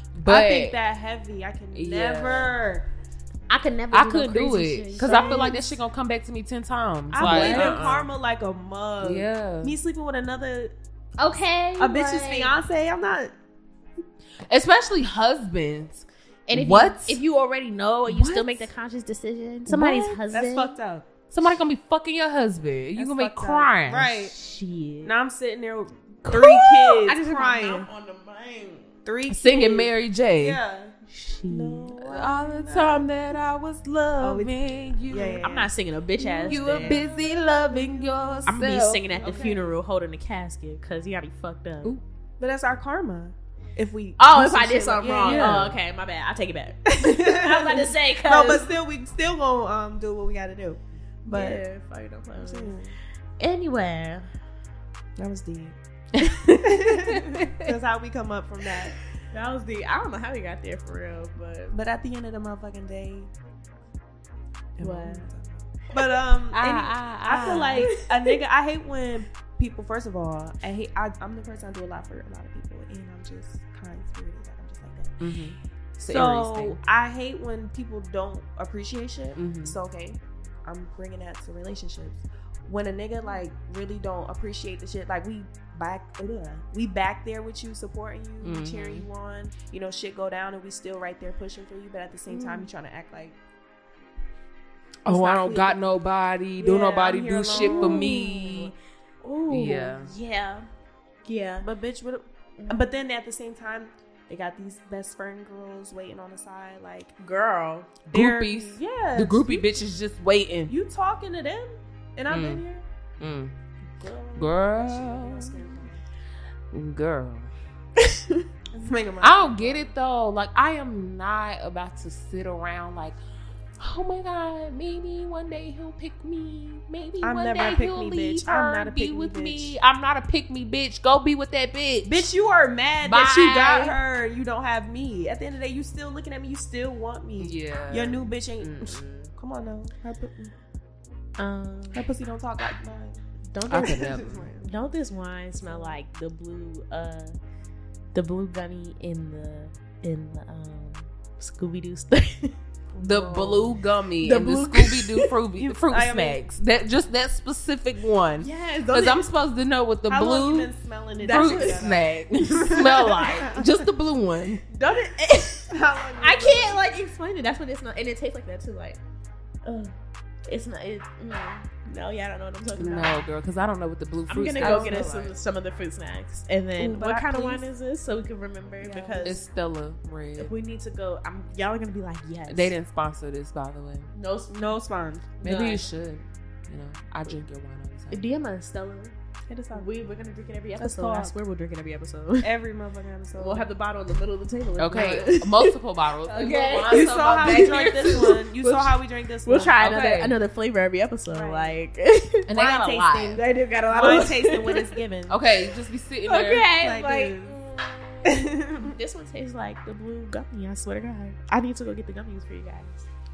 but I think that heavy. I can Yeah. never. I could never. I do couldn't no do crazy it shit. because I feel like that shit gonna come back to me ten times. I like, believe in uh-uh. karma like a mug. Yeah, Me sleeping with another okay, a bitch's like- fiance. I'm not. especially husbands. And if What? You, if you already know and you still What? make the conscious decision, somebody's What? husband. That's fucked up. Somebody gonna be fucking your husband. You That's gonna be fucked up. crying. Right Shit. now, I'm sitting there with three kids I just hit my crying. mouth on the mic. Three Singing kids. Mary J. Yeah. Shit. All the time that I was loving you, Yeah, yeah, I'm not singing a bitch ass. you a were busy loving yourself. I'm gonna be singing at the Okay. funeral, holding the casket, cause he already fucked up. Ooh. But that's our karma. If we Oh, do if some I did shit something like- wrong. Yeah, yeah. Oh, okay, my bad. I take it back. yeah. I was about to say, cause no, but still, we still gonna um do what we gotta do. But yeah, fuck it, don't play with me. Mm, anyway, that was deep. That's how we come up from that. that was the. I don't know how we got there for real, but But at the end of the motherfucking day, What? But um, Ah, any- ah, I feel ah. like a nigga. I hate when people. First of all, I hate. I, I'm the person I do a lot for a lot of people, and I'm just kind spirited. Like I'm just like that. Mhm. It's an Aries So thing. I hate when people don't appreciate shit. Mhm. So okay, I'm bringing that to relationships. When a nigga like really don't appreciate the shit, like we back, ugh, we back there with you, supporting you, we Mhm. cheering you on. You know, shit go down, and we still right there pushing for you. But at the same time, Mm-hmm. you trying to act like Oh, I not don't clear. got nobody. Do Yeah, nobody I'm do here shit for alone. me? Ooh. Yeah. yeah, yeah. But bitch, what? But then at the same time, they got these best friend girls waiting on the side, like Girl, they're- Groupies. Yeah, The groupie bitch is just waiting. You talking to them? And I've been Mm. here, Mm. girl. that shit make Girl, me all scared of girl. them. It's making my. I don't get it though. Like I am not about to sit around like, oh my god, maybe one day he'll pick me. Maybe I'm one never day a pick he'll me leave bitch. I'm her not and a be pick me with bitch. me. I'm not a pick me bitch. Go be with that bitch. Bitch, you are mad that you got Bye. her. You don't have me. At the end of the day, you still looking at me. You still want me. Yeah. Mm. Your new bitch ain't. Mm-mm. Come on now. Her, pu- um, her pussy don't talk like mine. don't I this- could never. Don't this wine smell like the blue uh the blue gummy in the in the um Scooby Doo stuff? the blue gummy The and blue- the Scooby Doo fruit, fruit I mean- snacks. that just that specific one. Yes, Because I'm supposed to know what the How long you blue been smelling it? fruit That's- snack smell like. Just the blue one. Don't it? How long you I been- can't like explain it. That's what it's not, and it tastes like that too. Like, ugh, it's not. It, mm, no, yeah, I don't know what I'm talking about. No, girl, because I don't know what the blue I'm fruit gonna snack go smell get us like. some, some of the fruit snacks, and then Ooh, but what I kind of wine please- is this so we can remember Yeah. because It's Stella Red. we need to go. I'm, y'all are gonna be like, yes, They didn't sponsor this, by the way. No, No spawn. Maybe None. you should. You know, I drink your wine all the time. DM us, Stella. Hit us up. We we're gonna drink it every That's episode. I hard. swear we'll drink it every episode. Every motherfucking episode. we'll have the bottle in the middle of the table. if Okay, not. multiple bottles. Okay. Wine You so saw my how we back drank here this too. one. You We'll saw tr- how we drank this we'll one. try another Okay. another flavor every episode. Right. Like, And they Wine got a tasting. lot. they do got a Wine tasting when it's given. Okay, you just be sitting there. Okay, Like like this one tastes like the blue gummy. I swear to God, I need to go get the gummies for you guys.